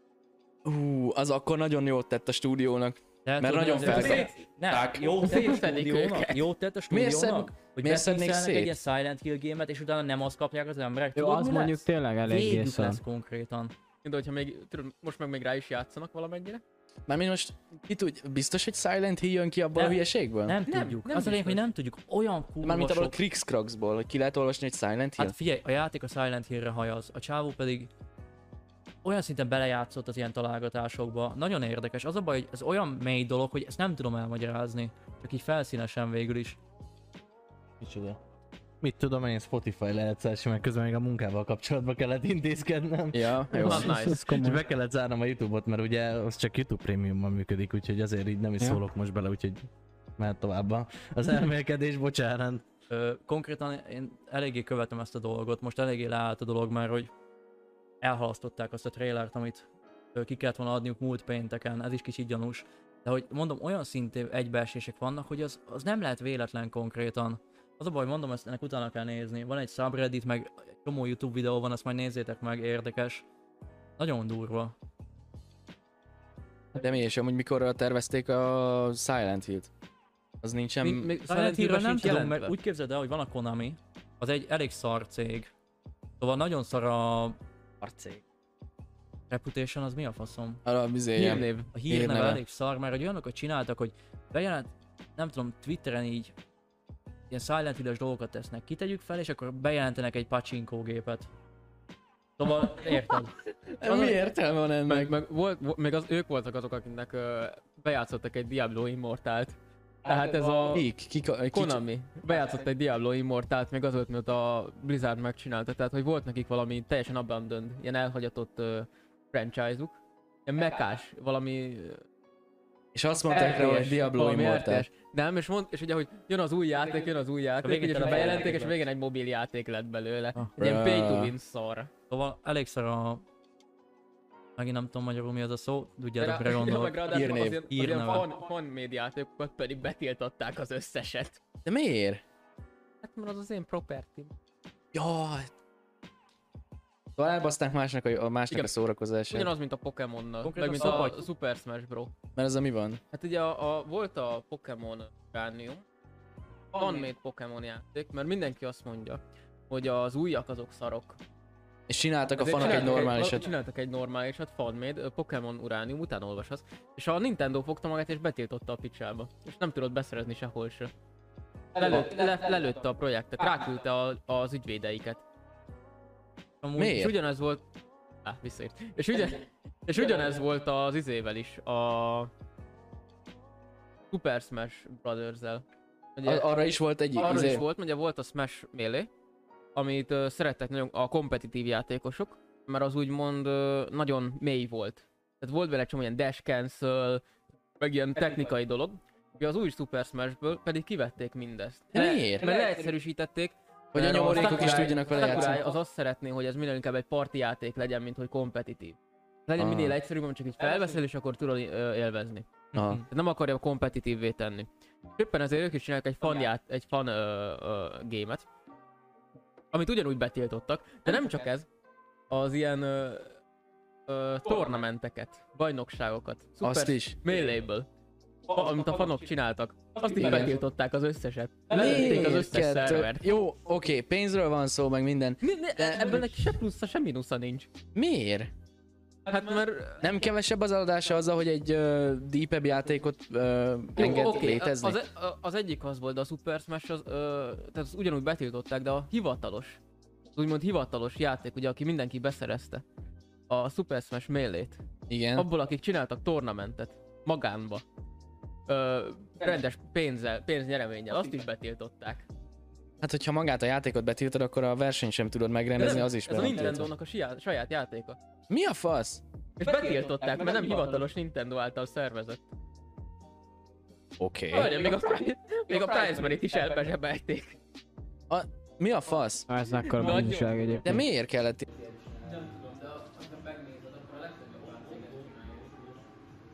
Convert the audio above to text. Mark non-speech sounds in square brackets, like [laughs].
Hú, az akkor nagyon jót tett a stúdiónak. Lehet Mert tudni, nagyon azért- felkap- Nem, jó tett a Szétszedik stúdiónak, őket. jó tett a Miért stúdiónak, hogy miért szednék beszélnek egy szét? ilyen Silent Hill gémet, és utána nem azt kapják az emberek. Jó, Tudod, az mi mondjuk lesz? tényleg eléggé Végük szar. lesz konkrétan. De hogyha még, tudod, most meg még rá is játszanak valamennyire. Mármint most, ki tudja, biztos, hogy Silent Hill jön ki abból Nem. a hülyeségből? Nem, nem tudjuk. Az a lényeg, hogy biztos. nem tudjuk. Olyan kurva Mármint abból a sok Krix Kraxból, hogy ki lehet olvasni, hogy Silent Hill. Hát figyelj, a játék a Silent Hill-re hajaz, a csávó pedig olyan szinten belejátszott az ilyen találgatásokba, nagyon érdekes. Az a baj, hogy ez olyan mély dolog, hogy ezt nem tudom elmagyarázni, csak így felszínesen végül is. Micsoda. Mit tudom én, Spotify lejátszási, mert közben még a munkával kapcsolatban kellett intézkednem. Ja, jó. Az Ez- nice. ez És komoly. be kellett zárnom a Youtube-ot, mert ugye az csak Youtube Premiumban működik, úgyhogy azért így nem is Ja. szólok most bele, úgyhogy mehet tovább a- az elmélkedés, bocsánat. Ö, konkrétan én eléggé követem ezt a dolgot, most eléggé leállt a dolog már, hogy elhalasztották azt a trailert, amit ö, ki kellett volna adniuk múlt pénteken, ez is kicsit gyanús. De hogy mondom, olyan szintű egybeesések vannak, hogy az, az nem lehet véletlen konkrétan. Az a baj, mondom, ezt ennek utána kell nézni. Van egy subreddit, meg egy csomó YouTube videó van, azt majd nézzétek meg, érdekes. Nagyon durva. De mi és amúgy mikorra tervezték a Silent Hill-t? Az nincsen... Még, még Silent Hill-ről Hill-ről nem sincs tudom, jelentve. mert úgy képzeld el, hogy van a Konami, az egy elég szar cég. Szóval nagyon szar a Reputation, az mi a faszom? Arra bizé, Hírnév. ilyen- a hírneve Hírneve. elég szar, mert hogy olyanokat csináltak, hogy bejelent, nem tudom, Twitteren így ilyen Silent hill dolgokat tesznek. Kitegyük fel, és akkor bejelentenek egy pacsinkó gépet. Szóval, érted? Mi értelme van ennek? Meg, meg, volt, vo- meg az, ők voltak azok, akiknek ö, bejátszottak egy Diablo Immortált. Tehát ez a... Mik? Kik, a- kik- Konami bejátszott egy Diablo Immortált még azelőtt, mielőtt a Blizzard megcsinálta, tehát hogy volt nekik valami teljesen abandoned, ilyen elhagyatott uh, franchise-uk, ilyen mekás, valami ö, És azt mondták rá, hogy RTS, Diablo valami Immortal. RTS. Nem, és, mond, és ugye, hogy jön az új játék, jön az új játék, végén és csak a bejelenték, játék és lett. végén egy mobil játék lett belőle. Ah, egy ilyen pay to bruh. win szar. Szóval elég szar a... Megint nem tudom magyarul mi az a szó, tudjátok, mire [laughs] Ja, meg gondolok. ráadásul az Hírnév. ilyen- az ilyen Hírneve. fan- fan-made játékokat pedig betiltották az összeset. De miért? Hát mert az az én property. Jaj. Szóval elbaszták másnak a, a, másnak Igen. a szórakozását. Ugyanaz, mint a Pokémonnal, meg Konkrétan mint szabad. a Super Smash Bros. Mert ez a mi van? Hát ugye a, a, volt a Pokémon Gánium, fanmade Pokémon játék, mert mindenki azt mondja, hogy az újak azok szarok. És csináltak a Ezért fanok egy csináltak normálisat. Csináltak egy normálisat, fanmade, ö, Pokémon Uránium, utána olvashatsz. És a Nintendo fogta magát és betiltotta a picsába. És nem tudott beszerezni sehol se. Lelőtt, le, lelőtte a projektet, ráküldte a, az ügyvédeiket. Amúgy És Miért? ugyanez volt... Á, visszaért. És, ugyan... és ugyanez volt az izével is, a... Super Smash Brothers-el. Ugye, A- Arra is volt egy arra izé- is volt, ugye volt a Smash Melee, amit uh, szerettek nagyon a kompetitív játékosok, mert az úgymond uh, nagyon mély volt. Tehát volt vele csomó ilyen dash cancel, meg ilyen technikai dolog. Ugye az új Super Smashből pedig kivették mindezt. De Le- miért? Mert leegyszerűsítették, Hogy a mert nyomorékok is Sakurai- tudjanak vele Sakurai játszani. az azt szeretné, hogy ez minél inkább egy parti játék legyen, mint hogy kompetitív. Legyen Ah. minél egyszerűbb, amit csak így felveszel, és akkor tudod ö, élvezni. Aha. Tehát nem akarja kompetitívvé tenni. Éppen ezért ők is csinálják egy fan, ját, egy fan ö, ö, gémet, amit ugyanúgy betiltottak, de nem csak ez, az ilyen ö, ö, tornamenteket, bajnokságokat, Azt szuper is. melee-ből, fa- amit a fanok csináltak, azt is Igen. betiltották az összeset. Lelőtték az összes Kettő. szervert. Jó, oké, pénzről van szó, meg minden. Ne, ne, De- ebből neki se plusza, se mínusza nincs. Miért? Hát mert Nem kevesebb az eladása azzal, hogy egy uh, deepebb játékot uh, Jó, enged oké, létezni? Az, e- az egyik az volt, de a Super Smash az, ö, tehát az ugyanúgy betiltották, de a hivatalos, az úgymond hivatalos játék, ugye, aki mindenki beszerezte a Super Smash mélét, Igen. abból, akik csináltak tornamentet magánba, ö, rendes pénzzel, pénznyereménnyel, azt is betiltották. Hát, hogyha magát a játékot betiltod, akkor a versenyt sem tudod megrendezni, az is Ez a betiltva. Nintendo-nak a siá- saját játéka. Mi a fasz? És betiltották, mert nem hivatalos Nintendo által szervezett. Oké. Várjál, még a, még a Prize Money-t is elbezsebelték. Mi a fasz? Ez mekkora Nagyon. bizonyság egyébként. De Hm. miért kellett